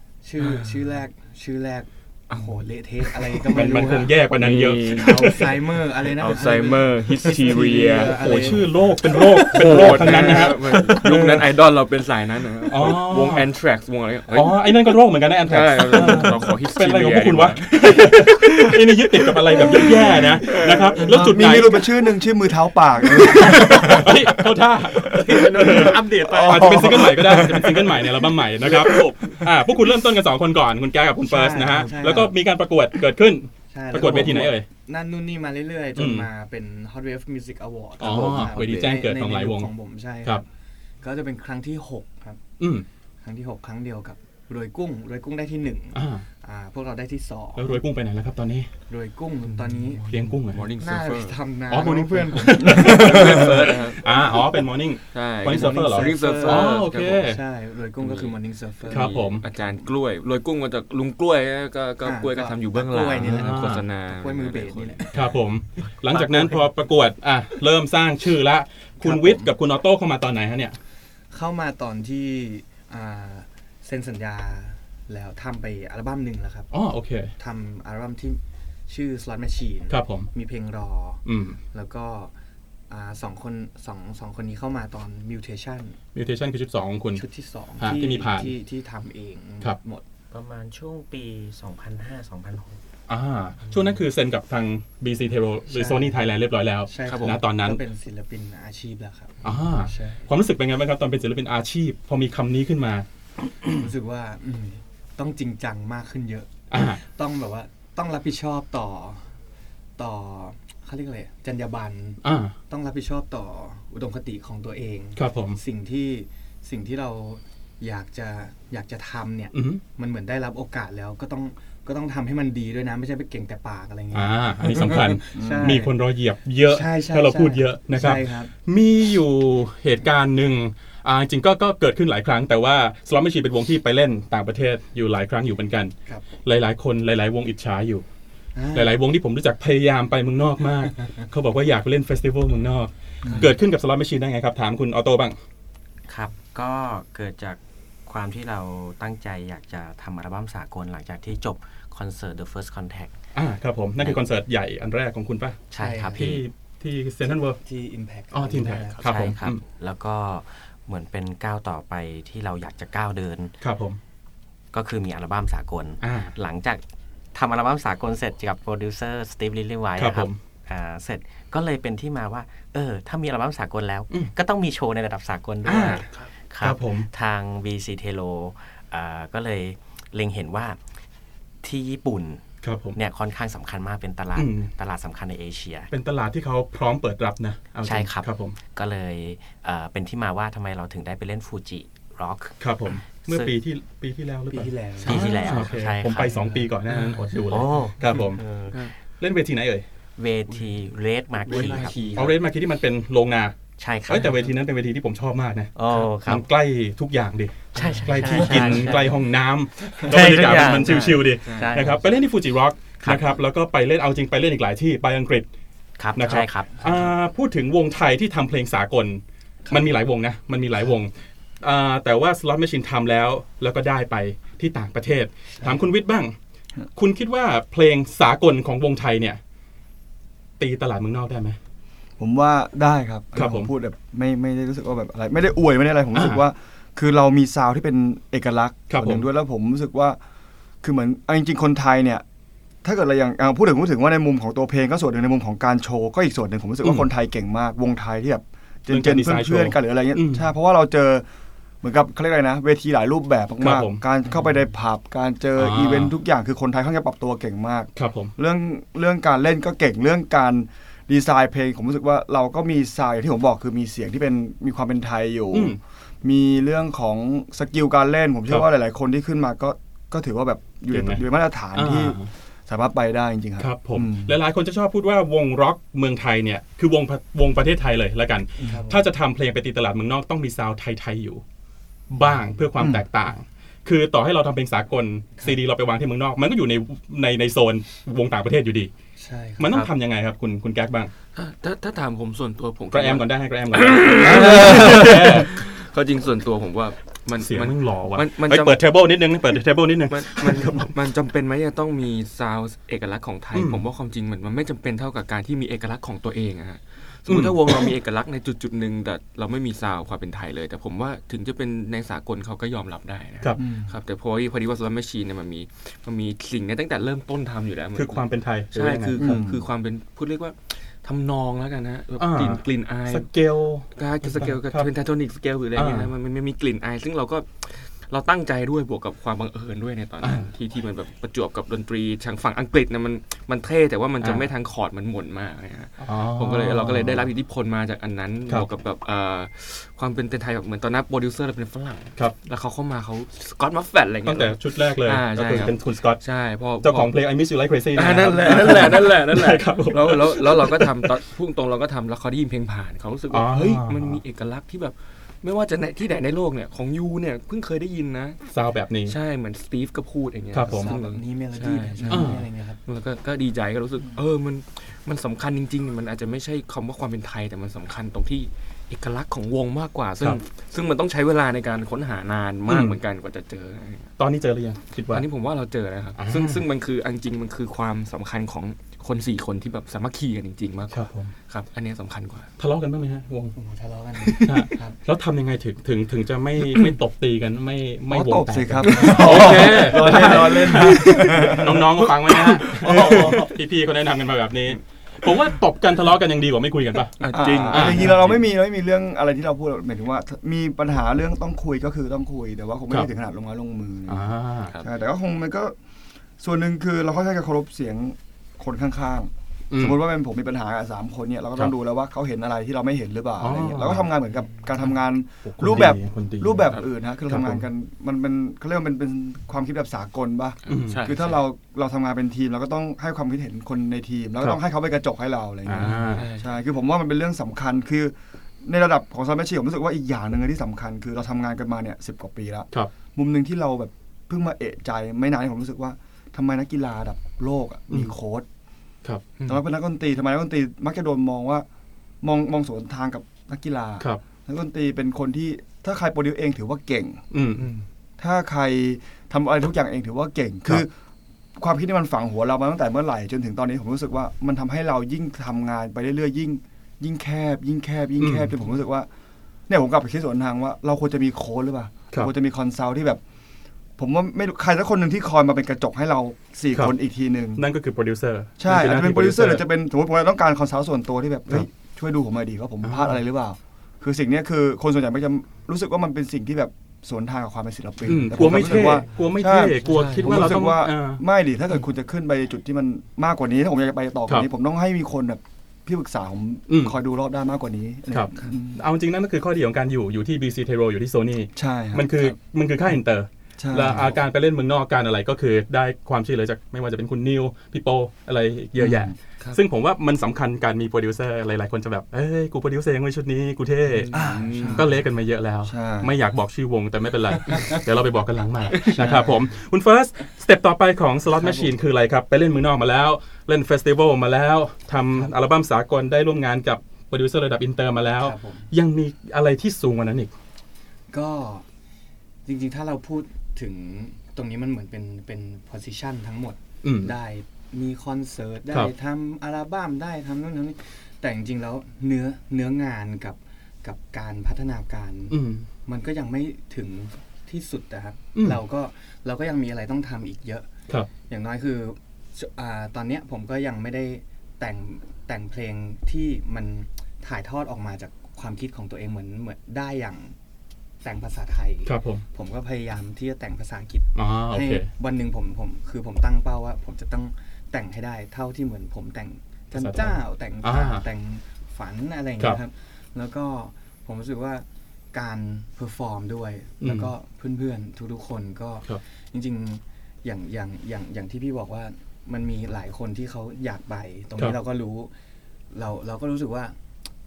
ชื่อชื่อแรกชื่อแรกโอ้โหเละเทะอะไรก็ มั ไม่ น รู้ มันคง ฮะ แย่กว่านั้นเยอะ มี อัลไซเมอร์อะไรนะ อัลไซเมอร์ฮิสเทียโอโอ้้ โห โหชื่อโลกเป็นโลก เป็นโลกทั้งนั้นนะฮะ ยุคนั้นไอดอลเราเป็นสายนั้นนะฮะ อ๋อ วงแอนทรักวงอะไรเงี้ยเฮ้ย อ๋อ ไอ้นั่นก็โรคเหมือนกันนะแอนแท ใช่ ก เราขอฮิสเที เป็นอะยไรของพวกคุณวะ ไอ้นี่ยึดติดกับอะไรแบบแย่ๆนะ นะครับ แล้วจุดไห มี น มีรูปเป็นชื่อหนึ่งชื่อมือเท้า ปาก เฮ้ยเข้า ท่า อัปเดตไป อาจจะเป็นซิงเกิลใหม่ก็ได้อาจจะเป็นซิงเกิลใหม่ในอัลบั้มใหม่นะครับอ่าพวกคุณเริ่มต้นกันสองคนก่อน คุณแก้กับคุณเฟิร์สนะฮะ ใช่ครับ แล้วก็มีการประกวดเกิดขึ้น ใช่ ประกวดเวทีไหนเอ่ย นั่นนู่นนี่มาเรื่อยๆ จน อืม มาเป็น Hot Wave Music Award อ๋อ ครับผมครับ เวทีแจ้งเกิด ใน ของหลาย ใน วง ของผมใช่ ครับ ก็จะเป็นครั้งที่ 6 ครับ อืม ครั้งที่ 6 ครั้งเดียวกับรวยกุ้งรวยกุ้งได้ที่1นึ่ง อ่า อ่าพวกเราได้ที่สอง แล้วรวยกุ้งไปไหนแล้วครับตอนนี้ รวยกุ้งตอนนี้ เลี้ยงกุ้งเหรอ มอร์นิ่งเซิ น่า ร์ฟเฟ จะ อร์ ทำนา อ๋อ morning เพื่อน อ่าอ๋อ เป็น morning ใช่ morning surfer เหรอ Morning Surfer อ๋อโอเค ใช่รวยกุ้งก็คือ Morning Surfer ครับผม อาจารย์กล้วยรวยกุ้งมาจากลุงกล้วยนะก็ก็ อ่าก ล้วยก็ทำอยู่เบื้องหกลัล้วย ง นี่แหละ โฆษณาก ล้วยมือเบสนี่แหละ ครับผม หลังจากนั้นพอประกวดอ่ะเริ่มสร้างชื่อละ คุณ ครับ วิทย์กับคุณออโต้เข้ามาตอนไหนฮะเนี่ย เข้ามาตอนที่อ่าเซ็นสัญญาแล้วทำไปอัลบั้มหนึ่งแล้วครับ อ๋อโอเค ทำอัลบั้มที่ชื่อ Slot Machine ครับผม มีเพลงรอ อืม แล้วก็อ่าสองคนสองสองคนนี้เข้ามาตอน mutation mutation คือชุดสองของคุณ ชุดที่สอง ฮะที่มีผ่าน ที่ที่ทำเอง ครับ หมด ประมาณช่วงปี 2005-2006 อ่า ช่วงนั้นคือเซ็นกับทาง BC t e r o หรือ ใช่ Sony Thailand เรียบร้อยแล้ว ใช่ครับ นะตอนนั้น ก็เป็นศิลปินอาชีพแล้วครับ อ่า ใช่ ความรู้สึกเป็นไงบ้างครับ ตอนเป็นศิลปินอาชีพ พอมีคำนี้ขึ้นมา รู้สึกว่าอืมต้องจริงจังมากขึ้นเยอะ อ่า ต้องแบบว่าต้องรับผิดชอบต่อต่อเขาเรียกอะไรจรรยาบรรณ อ่า ต้องรับผิดชอบต่ออุดมคติของตัวเอง ครับผม สิ่งที่สิ่งที่เราอยากจะอยากจะทำเนี่ย อืม มันเหมือนได้รับโอกาสแล้วก็ต้องก็ต้องทำให้มันดีด้วยนะ ไม่ใช่ไปเก่งแต่ปากอะไรเงี้ อ่า ย อันนี้สำคัญ ใช่ มีคนรอเหยียบเยอะ ใช่ใช่ ถ้าเรา ใช่ พูดเยอะนะครับ ใช่ครับ มีอยู่เหตุการณ์หนึ่งอ่าจริงๆก็ก็เกิดขึ้นหลายครั้ง แต่ว่า Slot Machine เป็นวงที่ไปเล่นต่างประเทศอยู่หลายครั้งอยู่เหมือนกัน ครับ หลายๆ คนหลาย ๆ วงอิจฉาอยู่ อ่า หลาย ๆ วงที่ผมรู้จักพยายามไปเมืองนอกมาก เขาบอกว่าอยากไปเล่นเฟสติวัลเมืองนอก เกิดขึ้นกับสล็อตแมชชีนได้ไงครับ ถามคุณออโต้บ้าง ครับ ก็เกิดจากความที่เราตั้งใจอยากจะทำอัลบั้มสากลหลังจากที่จบคอนเสิร์ต The First Contact อ่าครับผม นั่นคือคอนเสิร์ตใหญ่อันแรกของคุณป่ะ ใช่ครับ ที่ พี่ ที่เซนทรัลเวิร์ ที่ Impact อ๋อที่ Impact ใช่ ครับ ใช่ ผม ครับ อืม แล้วก็เหมือนเป็นก้าวต่อไปที่เราอยากจะก้าวเดิน ครับผม ก็คือมีอัลบั้มสากล อ่า หลังจากทำอัลบั้มสากลเสร็จกับโปรดิวเซอร์สตีฟลิลลี่ไวท์ ครับ นะคผรับ ม อ่าเสร็จก็เลยเป็นที่มาว่า เออ ถ้ามีอัลบั้มสากลแล้ว อืม ก็ต้องมีโชว์ในระดับสากลด้วย อ่า ค ครั รับบ ผม ทาง BC t e l o อ่าก็เลยเล็งเห็นว่าที่ญี่ปุ่น ครับผม เนี่ยค่อนข้างสำคัญมากเป็นตลาด อืม ตลาดสำคัญในเอเชีย เป็นตลาดที่เขาพร้อมเปิดรับนะเอาจง ใช่ครับ ครับผม ก็เลยเอ่อเป็นที่มาว่าทำไมเราถึงได้ไปเล่นฟูจิร็อก ครับผมเมื่อ ซึ่ง ปีที่ปีที่แล้วหรือ ปี เปล่า ที่แล้ว ปีที่แล้ว โอเค ใช่ครับ ผมไป 2 ปีก่อนหนานั้นอดดูเลย โอ้ ครับผมเล่นเวทีไหนเอ่ย เวทีเรดมาร์คีครับ เอาเรนมาคิดที่มันเป็นโรงนา ใช่ครับ เอ้ยแต่เวทีนั้นเป็นเวทีที่ผมชอบมากนะ โอ้ครั มั บ นใกล้ทุกอย่างดิ ใช่ใช่ ใกล้ที่ ใช่ กิน ใช่ ใกล้ห้องน้ำแล้วบใช่รรยากาศ ทุกอย่าง มัน ใช่ ชิลๆดี ใช่ นะครับไปเล่นที่ฟูจิร็อก ครับ นะครับแล้วก็ไปเล่นเอาจริงไปเล่นอีกหลายที่ไปอังกฤษ ครับ นะครับ ใช่ครับ อ่าพูดถึงวงไทยที่ทำเพลงสากล มันมีหลายวงนะ มันมีหลายวงอ่าแต่ว่า Slot Machine ทำแล้ว แล้วก็ได้ไปที่ต่างประเทศ ถามคุณวิทย์บ้าง คุณคิดว่าเพลงสากลของวงไทยเนี่ย ตีตลาดเมืองนอกได้ไหม ผมว่าได้ครับ ครับ ผ ผม มพูดแบบไม่ไม่ได้รู้สึกว่าแบบอะไร ไม่ได้อวยไม่ได้อะไรผมรู้สึก อ่า ว่า คือเรามีซาวด์ที่เป็นเอกลักษณ์ ครับ ส่วนหผนึ่ม งด้วยแล้วผมรู้สึกว่า คือเหมือนเอาจริงๆคนไทยเนี่ย ถ้าเกิดเราอย่างอ่าพูดถึงพูดถึงว่าในมุมของตัวเพลงก็ส่วนหนึ่งในมุมของการโชว์ก็อีกส่วนหนึ่งผมรู้สึก อื ว่าม คนไทยเก่งมาก วงไทยที่แบบเจน เรื่ เจ อง น การ เพื่อน design เพื่อน show กันหรืออะไรเงี้ย อืม ใช่เพราะว่าเราเจอเหมือนกับเขาเรียกอะไรนะ เวทีหลายรูปแบบ ครั มา บ ก ผม ๆการเข้าไปในผับการเจออา อีเวนต์ทุกอย่างคือคนไทยเขาจะปรับตัวเก่งมาก ครับผม เรื่องเรื่องการเล่นก็เก่งเรื่องการดีไซน์เพลง ผมรู้สึกว่าเราก็มีสไตล์ที่ผมบอกคือมีเสียงที่เป็นมีความเป็นไทยอยู่ อืม มีเรื่องของสกิลการเล่น ผมเชื่ ครั อบ ว่าหลาย ๆ คนที่ขึ้นมาก็ก็ถือว่าแบบอยู่ใน เก่งนะ อยู่ในมาตรฐาน อ่า ที่สามารถไปได้จริง ๆ ค ค รั รับผม อืม หลายๆคนจะชอบพูดว่าวงร็อกเมืองไทยเนี่ย คือวงวงประเทศไทยเลยแล้วกัน ถ้าจะทำเพลงไปตีตลาดเมืองนอกต้องมีซาวด์ไทยๆอยู่ บ้างเพื่อความแตกต่าง คือต่อให้เราทำเพลงสากลซีดีเราไปวางที่เมืองนอก มันก็อยู่ในในในโซนวงต่างประเทศอยู่ดี ใช่ครับ มันต้องทำยังไงครับคุณคุณแก๊กบ้าง ถ้าถ้าถามผมส่วนตัวผม กระแอมก่อนได้ให้กระแอมก่อน ก็จริงส่วนตัวผมว่ามัน เสียง มัน มันหล่อว่ะ มันมัน เฮ้ย จะ เปิดเทเบิลนิดนึงเปิดเทเบิลนิดนึง มันมันมันจำเป็นไหมจะต้องมีซาวเอกลักษณ์ของไทย อืม ผมว่าความจริงมันมันไม่จำเป็นเท่ากับการที่มีเอกลักษณ์ของตัวเองอะฮะสมมติถ้าวงเรามีเอกลักษณ์ในจุดจุดๆหนึ่งแต่เราไม่มีซาวความเป็นไทยเลย แต่ผมว่าถึงจะเป็นในสากลเขาก็ยอมรับได้นะครับ ครับแต่พอดีพอดีว่าสลัมแมชชีนเนี่ยมันมีมันมีสิ่งเนี้ตั้งแต่เริ่มต้นทำอยู่แล้วน คือความเป็นไทย ใช่คือคือ อืม คือความเป็นพูดเรียกว่าทำนองแล้วกันนะแบบ อ่าก ลิ่นกลิ่นอาย สเกล การสเกลกับ ครับ เป็นไททอนิกสเกลหรืออะไรเนี่ยนะ อ่ามั มันมันมันมีกลิ่นอาย ซึ่งเราก็เราตั้งใจด้วยบวกกับความบังเอิญด้วยในตอนนั้นที่ที่มันแบบประจวบกับดนตรีทางฝั่งอังกฤษนะมันมันเท่แต่ว่ามันจะ อ่า ไม่ทางคอร์ดมันหม่นมากนะฮะผมก็เลยเราก็เลยได้รับอิทธิพลมาจากอันนั้น ครับ บวกกับแบบเอ่อความเป็นไทยแบบเหมือนตอนนั้นโปรดิวเซอร์เราเป็นฝรั่ง ครับ แล้วเขาเข้ามาเขาสกอตมัฟแฟตอะไรเงี้ย ตั้งแต่ชุดแรกเลย อ่าใช่ ก็คือ ครับ เป็นคุณสกอต ใช่พอ เจ้าของเพลง I Miss You Like Crazy อ่า ครั นั่ บ นแหละนั่นแหละนั่นแหละนั่นแหละ ครับผม แล้วแล้วแล้วเราก็ทำตอนพุ่งตรงเราก็ทำแล้วเขาได้ยินเพลงผ่านเขารู้สึกว่า อ๋อ เฮ้ยมันมีเอกลักษณ์ที่แบบ ไม่ว่าจะในที่ไหนในโลกเนี่ยของยูเนี่ยเพิ่งเคยได้ยินนะ ซาวด์แบบนี้ ใช่เหมือนสตีฟก็พูดอย่างเงี้ย ครับผม ซึ่ง แบ เรา บนี้เมโลดี้แบบ ใช่ นี้อะไรเงี้ยครับ แล้วก็ก็ดีใจก็รู้สึก เออมันมันสำคัญจริงๆ มันอาจจะไม่ใช่คำว่าความเป็นไทยแต่มันสำคัญตรงที่เอกลักษณ์ของวงมากกว่า ซึ่ ค ง รับ ซึ่งมันต้องใช้เวลาในการค้นหานานมา อื ก ม เหมือนกันกว่าจะเจอ ตอนนี้เจอหรือยังคิดว่า อันนี้ผมว่าเราเจอนะครับ อ่า ซึ่งซึ่งมันคืออันจริงมันคือความสำคัญของคนสี่คนที่แบบสามัคคีกันจริง ๆ มากคกรัว่าบผม ครับ อันเนี้ยสำคัญกว่า ทะเลาะกันบ้างไหมฮะวง โอ้โหทะเลาะกัน ครับ แล้วทำยังไงถึงถึงถึงจะไม่ ไม่ตบตีกันไม่ไม่ อ๋อ วง ตบ แต สิ ก ครับ โอเค รอเล่นรอเล่น น้องๆก็ฟังไว้นะฮะพี่ๆเขาแนะนำกันมาแบบนี้ ผมว่าตบกันทะเลาะกันยังดีกว่าไม่คุยกันปะ อ่ะจริง อ่า อ่า จริงๆเราเราไม่มีเราไม่มีเรื่องอะไรที่เราพูดหมายถึงว่า มีปัญหาเรื่องต้องคุยก็คือต้องคุยแต่ว่าคงไม่ ครั ได้ บ ถึงขนาดลงไม้ลงมือนะ อ่า ครับ ใช่แต่ก็คงมันก็ส่วนหนึ่งคือเราค่อนข้างจะเคารพเสียงคนข้าง อืม ๆ สมมติว่าเป็นผมมีปัญหากับสามคนเนี่ยเราก็ต้อ ครั ง บ ดูแล้วว่าเขาเห็นอะไรที่เราไม่เห็นหรือเปล่า อ๋ออ อะไรเงี้ยเราก็ทำงานเหมือนกับการทำงาน โอ้คนดี รูปแบบ คนดี รูปแบบ ครับ อื่นนะคือเรา ครับ ทำงานกันมันเป็นเขาเรียกว่ามันเป็นความคิดแบบสากลป่ะ อืม ใช่ คือถ้าเราเราทำงานเป็นทีมเราก็ต้องให้ความคิดเห็นคนในทีม แล้วก็ต้องให้เขาไปนกระจกให้เราอะไร อ่า เงี้ย ใช่ ใช่คือผมว่ามันเป็นเรื่องสำคัญคือในระดับของซาเมชีผมรู้สึกว่าอีกอย่างหนึ่งเลยที่สำคัญ คือเราทำงานกันมาเนี่ยสิบกว่าปีแล้ว ครับ มุมหนึ่งที่เราแบบเพิ่งมาเอะใจไม่นานผมรู้สึกว่าทำไมนักกีฬาระดับโลกอะมีโค้ด ครับ แต่ว่าเป็นนักดนตรีทำไมนักดนตรีมักจะโดนมองว่ามองมองสวนทางกับนักกีฬา ครับ นักดนตรีเป็นคนที่ถ้าใครโปรดิวเองถือว่าเก่ง อืม ถ้าใครทำอะไรทุกอย่างเองถือว่าเก่ง คือ ความคิดที่มันฝังหัวเรามาตั้งแต่เมื่อไหร่จนถึงตอนนี้ผมรู้สึกว่ามันทำให้เรายิ่งทำงานไปเรื่อยๆยิ่ง ยิ่งแคบ ยิ่งแคบยิ่งแคบ อืม จนผมรู้สึกว่าเนี่ยผมกลับไปคิดสวนทางว่าเราควรจะมีโค้ดหรือเปล่า ครับ ควรจะมีคอนซัลท์ที่แบบ ผมว่าไม่รู้ใครสักคนหนึ่งที่คอยมาเป็นกระจกให้เราสี่ ครับ คนอีกทีหนึ่ง นั่นก็คือโปรดิวเซอร์ ใช่อาจจะเป็นโปรดิวเซอร์หรือจะ น เป็นสมมติผมต้องการคอนซัลท์ส่วนตัวที่แบบคเฮ้ย รับ ช่วยดูผมหน่อยดีว่าผม อ่า พลาดอะไรหรือเปล่า คือสิ่งเนี้ยคือคนส่วนใหญ่ไม่จะรู้สึกว่ามันเป็นสิ่งที่แบบ สวนทางกับความเป็นศิลปิน อืม แต่ กลัวไม่ ผรู้สึ เท่ ว่า กลัวไม่เท่ ใช่ กลัวคิด ผม ว่าเรา รู้สึ ต้อง กว่า อ่า ไม่ดิถ้าเกิดคุณจะขึ้นไปจุดที่มันมากกว่านี้ถ้าผมอยากจะไปต่อกคว่ารั นี้ บ ผมต้องให้มีคนแบบพี่ปรึกษาผม อืม คอยดูรอบด้านมากกว่านี้อะไ ครับ อืม เอาจริงนั่นก็คือข้อดีของการอยู่อยู่ที่ BC t e r o อยู่ที่ Sony ใช่รับ มันคือ รับ มันคือค่ายอินเตอร์ ใช่ แล้วอาการไปเล่นเมืองนอกการอะไรก็คือได้ความช่วยเหลือจากไม่ว่าจะเป็นคุณนิวพี่โปอะไรเยอะแยะ ซึ่งผมว่ามันสำคัญการมีโปรดิวเซอร์หลายๆคนจะแบบเอ้ยกูโปรดิวเซอร์เองเว้ยชุดนี้กูเท่ อ่าใช่ ก็เละกันมาเยอะแล้ว ใช่ ไม่อยากบอกชื่อวงแต่ไม่เป็นไร เดี๋ยวเราไปบอกกันหลังใหม่นะครับผม คุณเฟิร์สสเต็ปต่อไปของ Slot Machine คืออะไรครับ ไปเล่นเมืองนอกมาแล้ว เล่นเฟสติวัลมาแล้วทำอัลบั้มสากลได้ร่วมงานกับโปรดิวเซอร์ระดับอินเตอร์มาแล้ว ครับผม ยังมีอะไรที่สูงกว่านั้นอีก ก็จริงๆ ถ้าเราพูดถึงตรงนี้มันเหมือนเป็นเป็น position ทั้งหมด อืม ได้มีคอนเสิร์ต ครั ได้ บ ทำอัลบั้มได้ทำนู่นทำนี่แต่จริงๆ แล้วเนื้อเนื้องานกับกับการพัฒนาการ อืม มันก็ยังไม่ถึงที่สุดนะครับ อืม เราก็เราก็ยังมีอะไรต้องทำอีกเยอะ ครับ อย่างน้อยคืออาตอนเนี้ยผมก็ยังไม่ได้แต่งแต่งเพลงที่มันถ่ายทอดออกมาจากความคิดของตัวเองเหมือนเหมือนได้อย่างแต่งภาษาไทย ครับผม ผมก็พยายามที่จะแต่งภาษาอังกฤษ อ๋อโอ ให้ เค วันหนึ่งผมผมคือผมตั้งเป้าว่า ผมจะต้องแต่งให้ได้เท่าที่เหมือนผมแต่งจันเจ้า แต่ง อ่า ข่าวแต่งฝันอะไรอย่างเงี้ย ครับ ครับ แล้วก็ผมรู้สึกว่าการเพอร์ฟอร์มด้วย อืม แล้วก็เพื่อนๆ ทุกๆคนก็ ครับ จริงๆอย่างอย่างอย่างอย่างที่พี่บอกว่ามันมีหลายคนที่เขาอยากไป ตรง ครั นี้ บ เราก็รู้ เราเราก็รู้สึกว่า